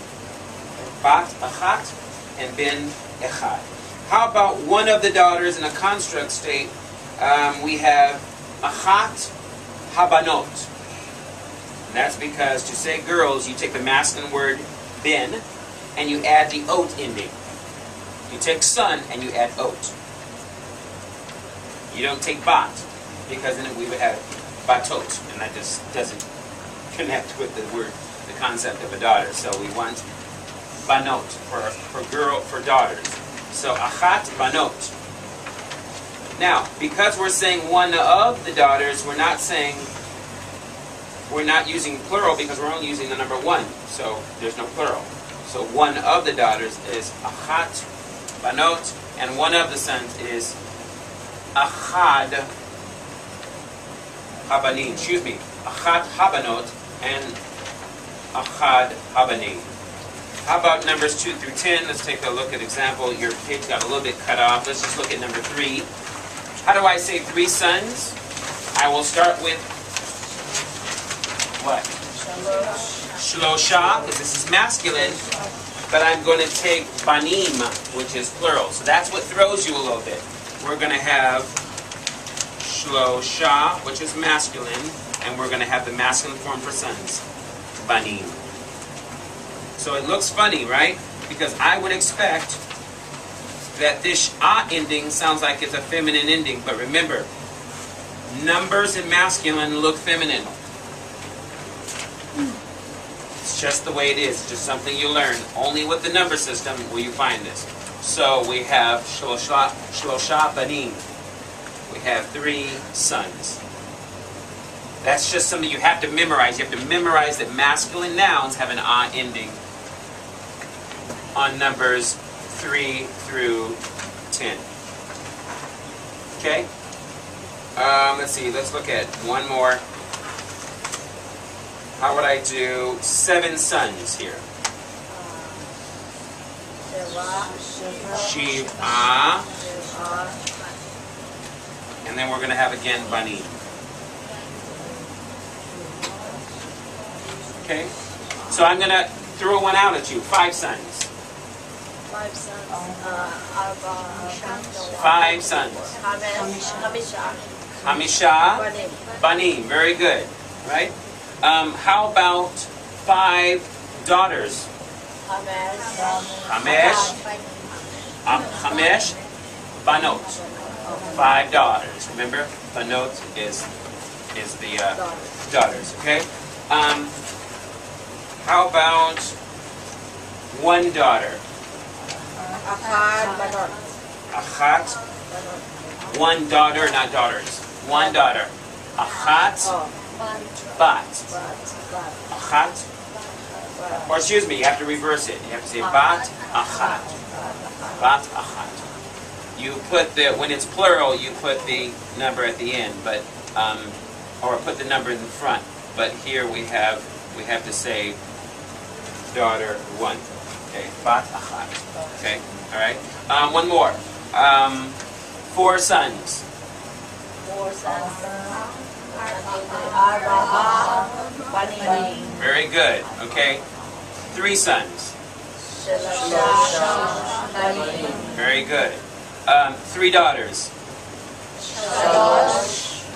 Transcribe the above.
Bat achat and ben echad. How about one of the daughters in a construct state? Um, we have achat habanot. And that's because to say girls, you take the masculine word ben and you add the ot ending. You take son and you add ot. You don't take bat because then we would have batot, and that just doesn't connect with the word, the concept of a daughter. So we want banot for for girl for daughters. So achat banot. Now, because we're saying one of the daughters, we're not saying we're not using plural because we're only using the number one. So there's no plural. So one of the daughters is achat banot, and one of the sons is achad habanim. Excuse me, achat habanot and achad habanim. How about numbers 2 through 10? Let's take a look at example. Your page got a little bit cut off. Let's just look at number 3. How do I say three sons? I will start with what? Shlosha, because this is masculine, but I'm going to take banim, which is plural. So that's what throws you a little bit. We're going to have shlosha, which is masculine, and we're going to have the masculine form for sons, banim. So it looks funny, right? Because I would expect that this ah ending sounds like it's a feminine ending, but remember, numbers in masculine look feminine. It's just the way it is. It's just something you learn. Only with the number system will you find this. So we have Shlosha, Shlosha Banim. We have three sons. That's just something you have to memorize. You have to memorize that masculine nouns have an ah ending on numbers 3 through 10. Okay? Um, let's see, let's look at one more. How would I do seven sons here? Shiva. And then we're going to have again Banim. Okay? So I'm going to throw one out at you. Five sons. Five sons. Uh, Arba. Five sons. Hamisha. Hamisha. Banim. Very good. Right? Um, how about five daughters? Hamesh. Hamesh. Um, Hamesh. Banot. Five daughters. Remember, Banot is is the uh, daughters. Okay. Um, how about one daughter? Achat. One daughter, not daughters. One daughter. Achat. Oh. Bat. Achat. Or excuse me, you have to reverse it. You have to say bat achat. Bat achat. You put the when it's plural, you put the number at the end, but um, or put the number in the front. But here we have we have to say daughter one. Okay, bat achat. Okay, all right. Um, one more. Um, four sons. Four sons. Very good. Okay, three sons. Very good. Um, three daughters. Shalosh.